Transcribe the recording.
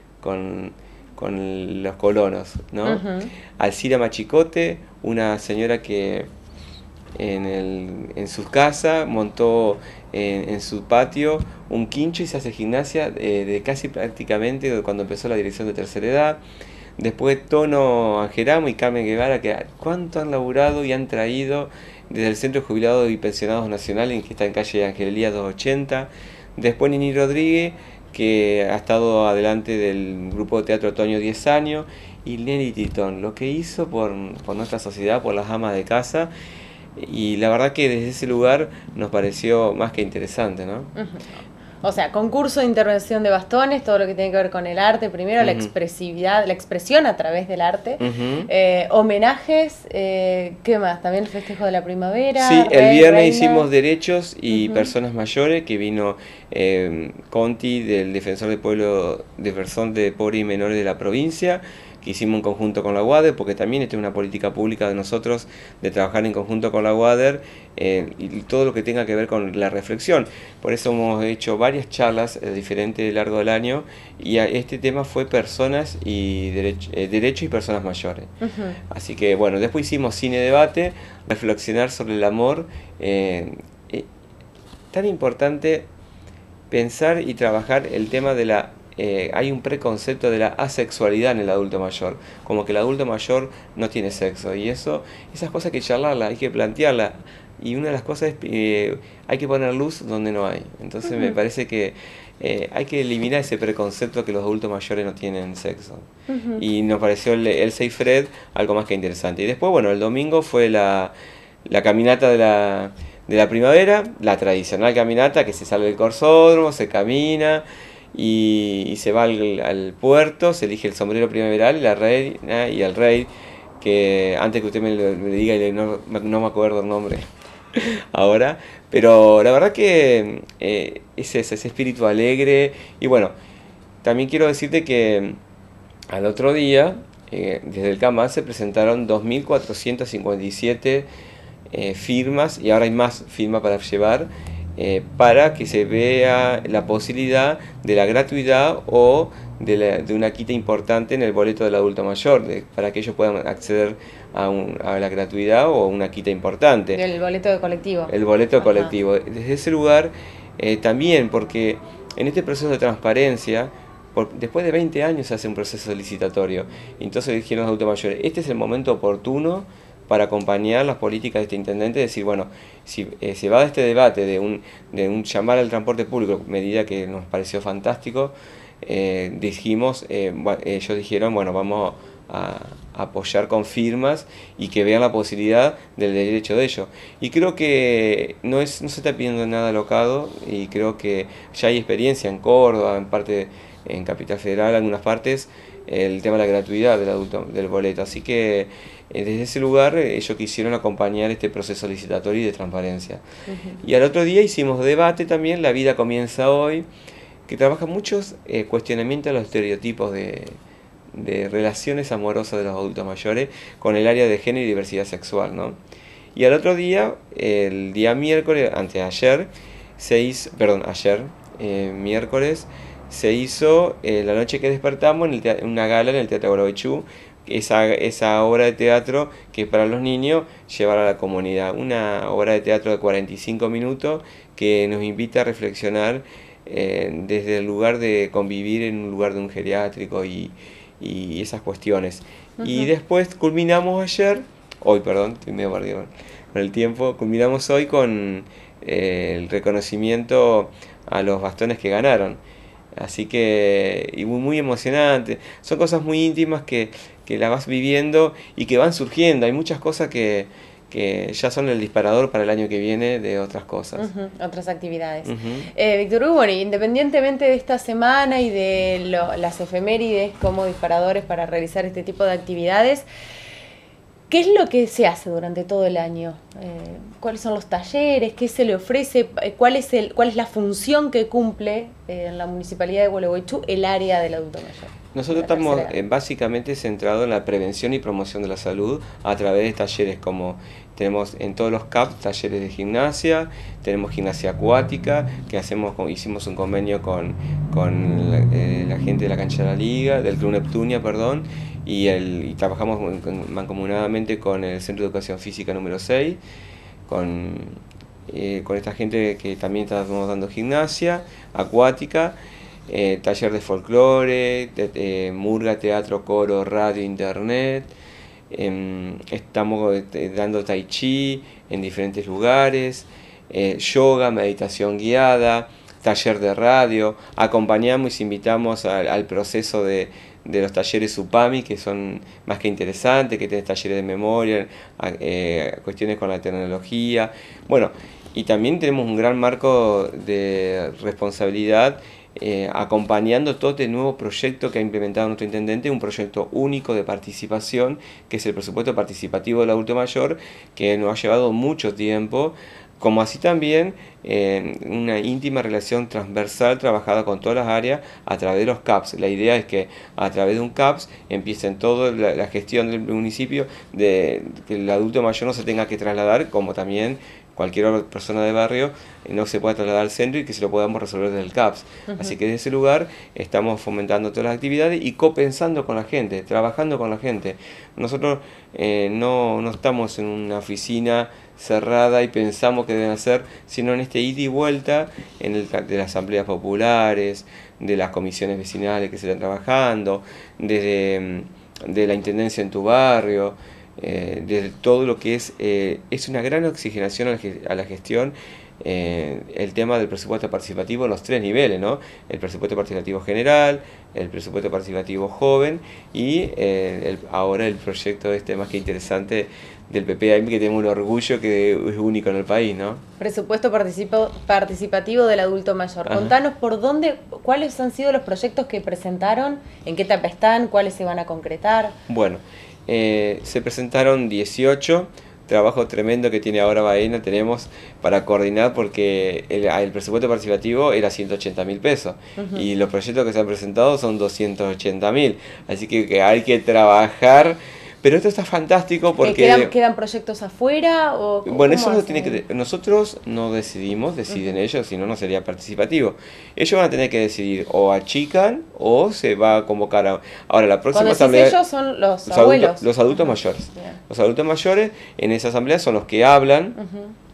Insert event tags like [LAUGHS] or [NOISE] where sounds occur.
con, con los colonos, ¿no? Alcira Machicote, una señora que en, el, en su casa, montó en, su patio un quincho y se hace gimnasia eh, de casi prácticamente cuando empezó la dirección de tercera edad. Después Tono Angeramo y Carmen Guevara, que cuánto han laburado y han traído desde el Centro de Jubilados y Pensionados Nacional, que está en calle Angelía 280. Después Nini Rodríguez, que ha estado adelante del grupo de teatro Otoño 10 años. Y Nelly Titón, lo que hizo por, por nuestra sociedad, por las amas de casa y la verdad que desde ese lugar nos pareció más que interesante, ¿no? O sea, concurso de intervención de bastones, todo lo que tiene que ver con el arte, primero la expresividad, la expresión a través del arte, eh, homenajes, eh, ¿qué más? También el festejo de la primavera. Sí, el viernes hicimos derechos y personas mayores, que vino eh, Conti del Defensor del Pueblo, Defensor de Pobres y Menores de la provincia, que hicimos en conjunto con la UADER, porque también esta es una política pública de nosotros de trabajar en conjunto con la UADER eh, y todo lo que tenga que ver con la reflexión. Por eso hemos hecho varias charlas eh, diferentes a lo largo del año y este tema fue personas y eh, derechos y personas mayores. Así que bueno, después hicimos cine debate, reflexionar sobre el amor. tan importante pensar y trabajar el tema de la eh, hay un preconcepto de la asexualidad en el adulto mayor, como que el adulto mayor no tiene sexo y eso, esas cosas hay que charlarla, hay que plantearla y una de las cosas es eh, hay que poner luz donde no hay. Entonces me parece que eh, hay que eliminar ese preconcepto que los adultos mayores no tienen sexo. Y nos pareció el, el Fred algo más que interesante. Y después, bueno, el domingo fue la, la caminata de la, de la primavera, la tradicional caminata que se sale del corsódromo, se camina y, se va al, puerto, se elige el sombrero primaveral y la reina y el rey, que antes que usted me, me diga no, no me acuerdo el nombre [LAUGHS] ahora, pero la verdad que eh, es ese, espíritu alegre. Y bueno, también quiero decirte que al otro día, eh, desde el CAMAS se presentaron 2.457 eh, firmas, y ahora hay más firmas para llevar, para que se vea la posibilidad de la gratuidad o de, una quita importante en el boleto del adulto mayor, para que ellos puedan acceder a, la gratuidad o una quita importante. El boleto de colectivo. El boleto colectivo. Desde ese lugar eh, también, porque en este proceso de transparencia, después de 20 años se hace un proceso licitatorio. Entonces dijeron los adultos mayores, este es el momento oportuno para acompañar las políticas de este intendente, decir, bueno, si eh, se va de este debate de un, de un llamar al transporte público, medida que nos pareció fantástico, eh, dijimos, eh, ellos dijeron, bueno, vamos a apoyar con firmas y que vean la posibilidad del derecho de ellos. Y creo que no, es, no se está pidiendo nada alocado y creo que ya hay experiencia en Córdoba, en parte en Capital Federal, en algunas partes, el tema de la gratuidad del adulto del boleto. Así que desde ese lugar ellos quisieron acompañar este proceso licitatorio y de transparencia. Y al otro día hicimos debate también, La vida comienza hoy que trabaja muchos eh, cuestionamientos a los estereotipos de, relaciones amorosas de los adultos mayores con el área de género y diversidad sexual, ¿no? Y al otro día, el día miércoles, antes de ayer, se hizo, perdón, ayer, eh, miércoles, se hizo eh, La noche que despertamos en, una gala en el Teatro Gualeguaychú, esa, esa obra de teatro que para los niños llevar a la comunidad. Una obra de teatro de 45 minutos que nos invita a reflexionar eh, desde el lugar de convivir en un lugar de un geriátrico y, esas cuestiones. Y después culminamos ayer, hoy, perdón, estoy medio perdido con el tiempo, culminamos hoy con eh, el reconocimiento a los bastones que ganaron. Así que, y muy, muy emocionante. Son cosas muy íntimas que, que la vas viviendo y que van surgiendo. Hay muchas cosas que, que ya son el disparador para el año que viene de otras cosas. otras actividades. Eh, Víctor Hugo, bueno, independientemente de esta semana y de las efemérides como disparadores para realizar este tipo de actividades, ¿qué es lo que se hace durante todo el año? Eh, ¿Cuáles son los talleres? ¿Qué se le ofrece? Eh, ¿Cuál es, el, cuál es la función que cumple en la Municipalidad de Gualeguaychú el área del adulto mayor? Nosotros estamos eh, básicamente centrados en la prevención y promoción de la salud a través de talleres como tenemos en todos los CAP talleres de gimnasia, tenemos gimnasia acuática, que hacemos hicimos un convenio con, eh, la, gente de la cancha de la liga, del Club Neptunia, perdón, y, el, trabajamos mancomunadamente con el Centro de Educación Física número 6, con, eh, con esta gente que también estamos dando gimnasia acuática. Eh, taller de folclore, murga, teatro, coro, radio, internet. Em, estamos este, dando tai chi en diferentes lugares, eh, yoga, meditación guiada, taller de radio. Acompañamos y invitamos al, proceso de, los talleres UPAMI, que son más que interesantes, que tienen talleres de memoria, eh, cuestiones con la tecnología. Bueno, y también tenemos un gran marco de responsabilidad eh, acompañando todo este nuevo proyecto que ha implementado nuestro intendente, un proyecto único de participación, que es el presupuesto participativo del adulto mayor, que nos ha llevado mucho tiempo, como así también eh, una íntima relación transversal trabajada con todas las áreas a través de los CAPS. La idea es que a través de un CAPS empiecen toda la, la gestión del municipio, de que el adulto mayor no se tenga que trasladar, como también cualquier persona de barrio eh, no se pueda trasladar al centro y que se lo podamos resolver desde el CAPS. Así que desde ese lugar estamos fomentando todas las actividades y copensando con la gente, trabajando con la gente. Nosotros eh, no, no estamos en una oficina cerrada y pensamos que deben hacer, sino en este ida y vuelta en el, de las asambleas populares, de las comisiones vecinales que se están trabajando, desde mm, de la intendencia en tu barrio, eh, de todo lo que es, eh, es una gran oxigenación a la, gestión eh, el tema del presupuesto participativo en los tres niveles, ¿no? El presupuesto participativo general, el presupuesto participativo joven y ahora el proyecto este más que interesante del PPAM que tenemos un orgullo que es único en el país, ¿no? Presupuesto participativo del adulto mayor. Contanos por dónde, cuáles han sido los proyectos que presentaron, en qué etapa están, cuáles se van a concretar. Bueno, eh, se presentaron 18, trabajo tremendo que tiene ahora Baena, tenemos para coordinar porque el, presupuesto participativo era 180 mil pesos. Y los proyectos que se han presentado son 280 mil, así que hay que trabajar pero esto está fantástico porque... ¿Quedan, ¿Quedan, proyectos afuera? O, bueno, eso no tiene que... Nosotros no decidimos, deciden ellos, si no, no sería participativo. Ellos van a tener que decidir o achican o se va a convocar a... Ahora, la próxima asamblea... ellos son los, abuelos. los adultos mayores. Los adultos mayores en esa asamblea son los que hablan,